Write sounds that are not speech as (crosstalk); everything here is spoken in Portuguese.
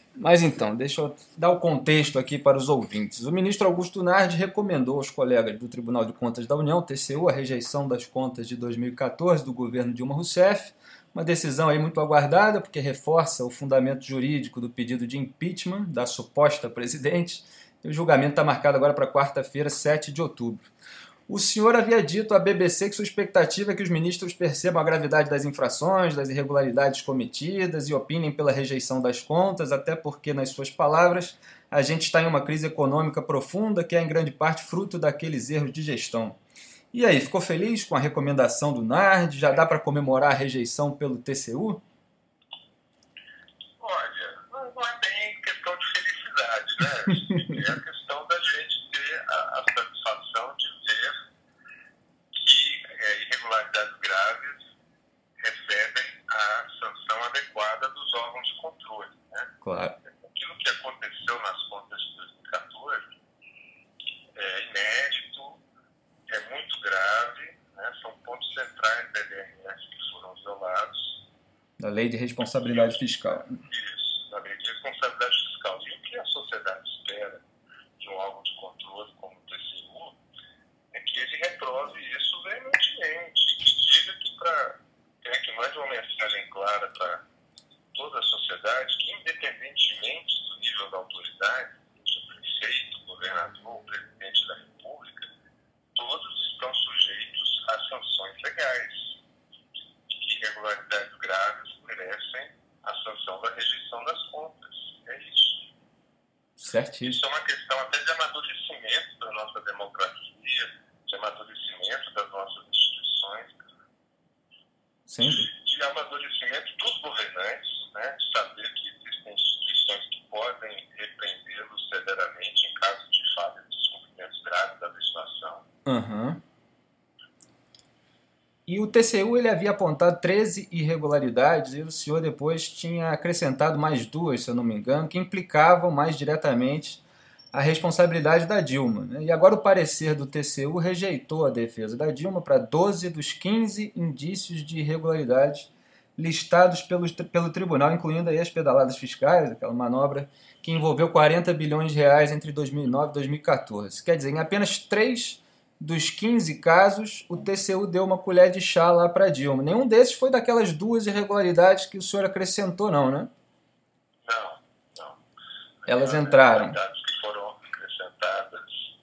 Mas então, deixa eu dar o contexto aqui para os ouvintes. O ministro Augusto Nardi recomendou aos colegas do Tribunal de Contas da União, TCU, a rejeição das contas de 2014 do governo Dilma Rousseff. Uma decisão aí muito aguardada, porque reforça o fundamento jurídico do pedido de impeachment da suposta presidente. E o julgamento está marcado agora para quarta-feira, 7 de outubro. O senhor havia dito à BBC que sua expectativa é que os ministros percebam a gravidade das infrações, das irregularidades cometidas e opinem pela rejeição das contas, até porque, nas suas palavras, a gente está em uma crise econômica profunda que é em grande parte fruto daqueles erros de gestão. E aí, ficou feliz com a recomendação do NARD? Já dá para comemorar a rejeição pelo TCU? Olha, não é bem questão de felicidade, né? (laughs) É a questão da gente ter a, a satisfação de ver que é, irregularidades graves recebem a sanção adequada dos órgãos de controle, né? Claro. Aquilo que aconteceu nas contas de 2014 é inédito, é muito grave, né? são pontos centrais da LRS que foram violados. Da Lei de Responsabilidade Fiscal. Isso, da lei de responsabilidade fiscal. E o que a sociedade espera de um órgão de controle como o TCU é que ele reprove isso veementemente, que diga que para né, que mande uma mensagem clara para toda a sociedade que independentemente do nível da autoridade, seja prefeito, governador, presidente da república, todos estão sujeitos a sanções legais e que irregularidades graves merecem a sanção da rejeição das contas. É isso. Certíssimo. Isso é uma questão até de amadurecimento da nossa democracia, de amadurecimento das nossas instituições, Sem dúvida. de amadurecimento dos governantes, né, de saber que existem instituições que podem repreendê-los severamente em caso de falha de descumprimentos graves da legislação. Aham. O TCU ele havia apontado 13 irregularidades e o senhor depois tinha acrescentado mais duas, se eu não me engano, que implicavam mais diretamente a responsabilidade da Dilma. né? E agora o parecer do TCU rejeitou a defesa da Dilma para 12 dos 15 indícios de irregularidade listados pelo, pelo tribunal, incluindo aí as pedaladas fiscais, aquela manobra que envolveu 40 bilhões de reais entre 2009 e 2014. Quer dizer, em apenas três dos 15 casos, o TCU deu uma colher de chá lá para Dilma. Nenhum desses foi daquelas duas irregularidades que o senhor acrescentou, não, né? Não, não. Elas As entraram. que foram acrescentadas